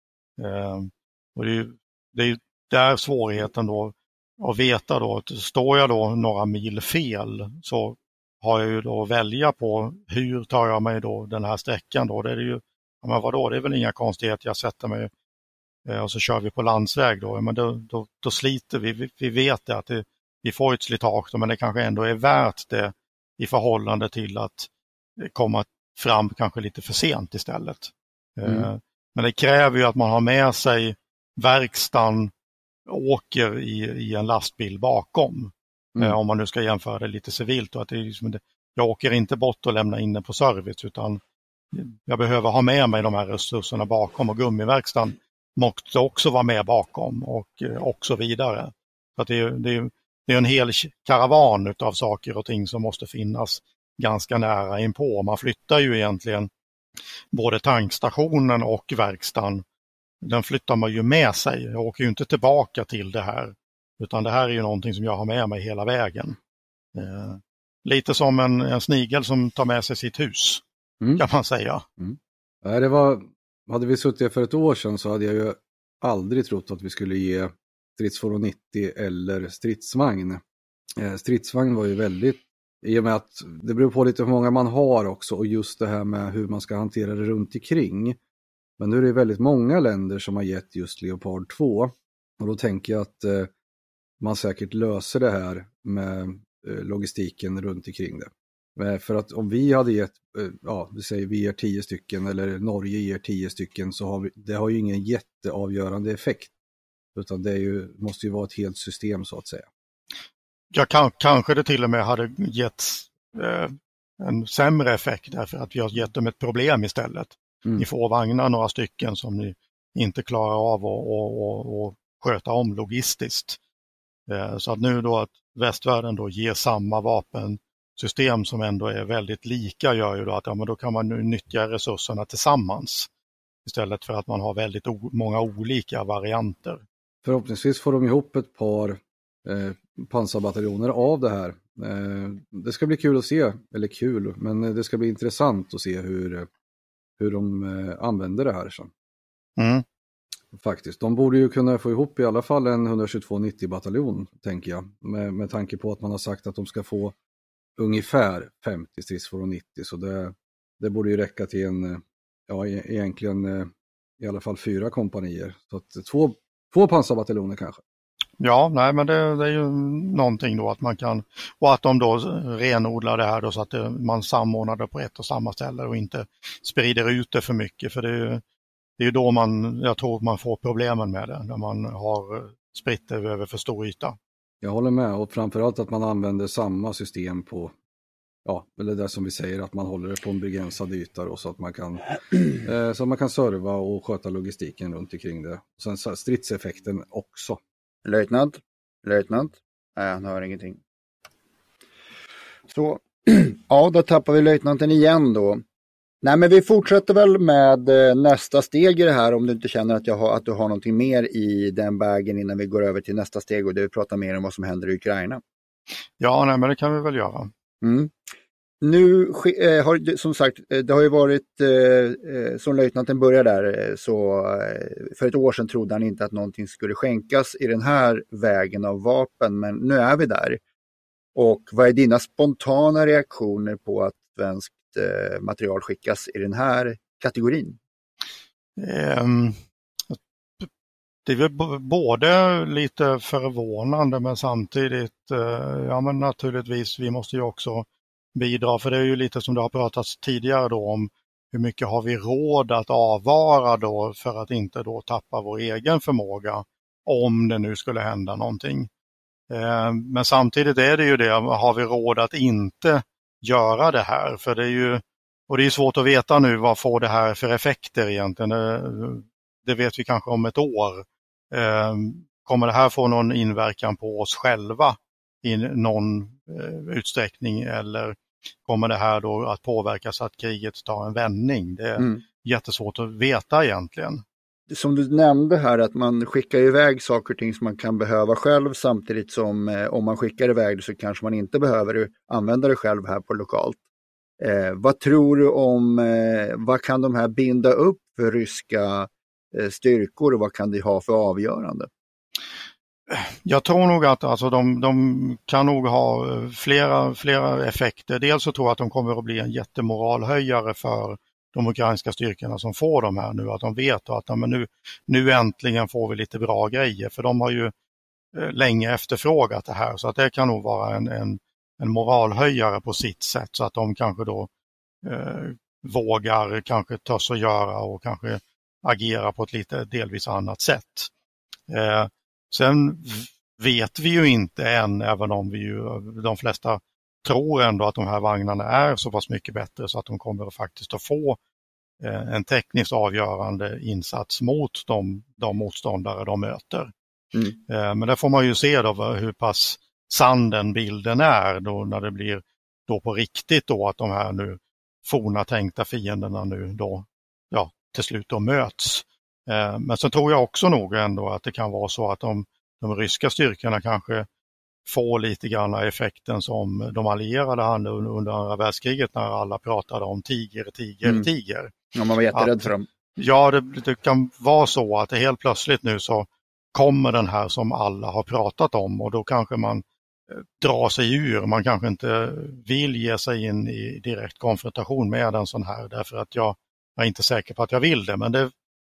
Eh, och det är, det är där svårigheten då att veta då att står jag då några mil fel så har jag ju då att välja på hur tar jag mig då den här sträckan då. Det är ju, ja, men vadå, det är väl inga konstigheter, jag sätter mig eh, och så kör vi på landsväg då, men då, då, då sliter vi. vi. Vi vet det att det, vi får ett slitage då, men det kanske ändå är värt det i förhållande till att komma fram kanske lite för sent istället. Mm. Eh, men det kräver ju att man har med sig verkstaden åker i, i en lastbil bakom. Mm. Eh, om man nu ska jämföra det lite civilt. Och att det är liksom, jag åker inte bort och lämnar in den på service utan jag behöver ha med mig de här resurserna bakom och gummiverkstan måste också vara med bakom och, eh, och så vidare. Så att det, är, det, är, det är en hel karavan av saker och ting som måste finnas ganska nära inpå. Man flyttar ju egentligen både tankstationen och verkstaden. Den flyttar man ju med sig. Jag åker ju inte tillbaka till det här. Utan det här är ju någonting som jag har med mig hela vägen. Eh, lite som en, en, snigel som tar med sig sitt hus, mm. kan man säga. Mm. det var, hade vi suttit för ett år sedan så hade jag ju aldrig trott att vi skulle ge stridsfordon 90 eller stridsvagn. Eh, stridsvagn var ju väldigt, i och med att det beror på lite hur många man har också och just det här med hur man ska hantera det runt omkring. Men nu är det väldigt många länder som har gett just Leopard 2. Och då tänker jag att eh, man säkert löser det här med eh, logistiken runt omkring det. För att om vi hade gett, eh, ja, vi säger vi ger tio stycken eller Norge ger tio stycken så har vi, det har ju ingen jätteavgörande effekt. Utan det ju, måste ju vara ett helt system så att säga. Ja, kan, kanske det till och med hade gett eh, en sämre effekt därför att vi har gett dem ett problem istället. Mm. Ni får vagnar några stycken som ni inte klarar av att sköta om logistiskt. Eh, så att nu då att västvärlden då ger samma vapensystem som ändå är väldigt lika gör ju då att ja, men då kan man nu nyttja resurserna tillsammans istället för att man har väldigt många olika varianter. Förhoppningsvis får de ihop ett par eh, pansarbataljoner av det här. Eh, det ska bli kul att se, eller kul, men det ska bli intressant att se hur, hur de eh, använder det här sen. Mm. Faktiskt, de borde ju kunna få ihop i alla fall en 122-90-bataljon, tänker jag. Med, med tanke på att man har sagt att de ska få ungefär 50 stridsfordon 90, så det, det borde ju räcka till en, ja e, egentligen eh, i alla fall fyra kompanier. Så att två, två pansarbataljoner kanske. Ja, nej men det, det, är ju någonting då att man kan, och att de då renodlar det här då så att det, man samordnar det på ett och samma ställe och inte sprider ut det för mycket. För det är ju det är då man, jag tror man får problemen med det, när man har spritt det över för stor yta. Jag håller med och framförallt att man använder samma system på, ja, eller det som vi säger, att man håller det på en begränsad yta då, så att man kan, eh, så att man kan serva och sköta logistiken runt omkring det. Sen stridseffekten också. Löjtnant? Löjtnant? Nej, han hör ingenting. Så, ja, då tappar vi löjtnanten igen då. Nej, men vi fortsätter väl med eh, nästa steg i det här om du inte känner att, jag har, att du har någonting mer i den vägen innan vi går över till nästa steg och det vi pratar mer om vad som händer i Ukraina. Ja, nej, men det kan vi väl göra. Mm. Nu eh, har som sagt, eh, det har ju varit, som löjtnanten började där, så för ett år sedan trodde han inte att någonting skulle skänkas i den här vägen av vapen, men nu är vi där. Och vad är dina spontana reaktioner på att svensk eh, material skickas i den här kategorin? Um, det är väl både lite förvånande men samtidigt, eh, ja men naturligtvis, vi måste ju också bidra, för det är ju lite som det har pratats tidigare då om hur mycket har vi råd att avvara då för att inte då tappa vår egen förmåga om det nu skulle hända någonting. Ehm, men samtidigt är det ju det, har vi råd att inte göra det här. För det är ju och det är svårt att veta nu vad får det här för effekter egentligen. Det vet vi kanske om ett år. Ehm, kommer det här få någon inverkan på oss själva i någon eh, utsträckning eller kommer det här då att påverka så att kriget tar en vändning? Det är mm. jättesvårt att veta egentligen. Som du nämnde här att man skickar iväg saker och ting som man kan behöva själv samtidigt som eh, om man skickar iväg det så kanske man inte behöver använda det själv här på lokalt. Eh, vad tror du om, eh, vad kan de här binda upp för ryska eh, styrkor och vad kan det ha för avgörande? Jag tror nog att alltså, de, de kan nog ha eh, flera, flera effekter. Dels så tror jag att de kommer att bli en jättemoralhöjare för de ukrainska styrkorna som får de här nu, att de vet att men nu, nu äntligen får vi lite bra grejer, för de har ju eh, länge efterfrågat det här, så att det kan nog vara en, en, en moralhöjare på sitt sätt, så att de kanske då eh, vågar kanske törs att göra och kanske agera på ett lite delvis annat sätt. Eh, sen vet vi ju inte än, även om vi ju, de flesta tror ändå att de här vagnarna är så pass mycket bättre så att de kommer faktiskt att få eh, en tekniskt avgörande insats mot de, de motståndare de möter. Mm. Eh, men det får man ju se då hur pass sann den bilden är då när det blir då på riktigt då att de här nu forna tänkta fienderna nu då ja, till slut då möts. Eh, men sen tror jag också nog ändå att det kan vara så att de, de ryska styrkorna kanske får lite grann effekten som de allierade hade under andra världskriget när alla pratade om tiger, tiger, mm. tiger. Ja, man var jätterädd för dem. Ja, det, det, kan vara så att det helt plötsligt nu så kommer den här som alla har pratat om och då kanske man eh, drar sig ur. Man kanske inte vill ge sig in i direkt konfrontation med en sån här därför att jag är inte säker på att jag vill det. Men det,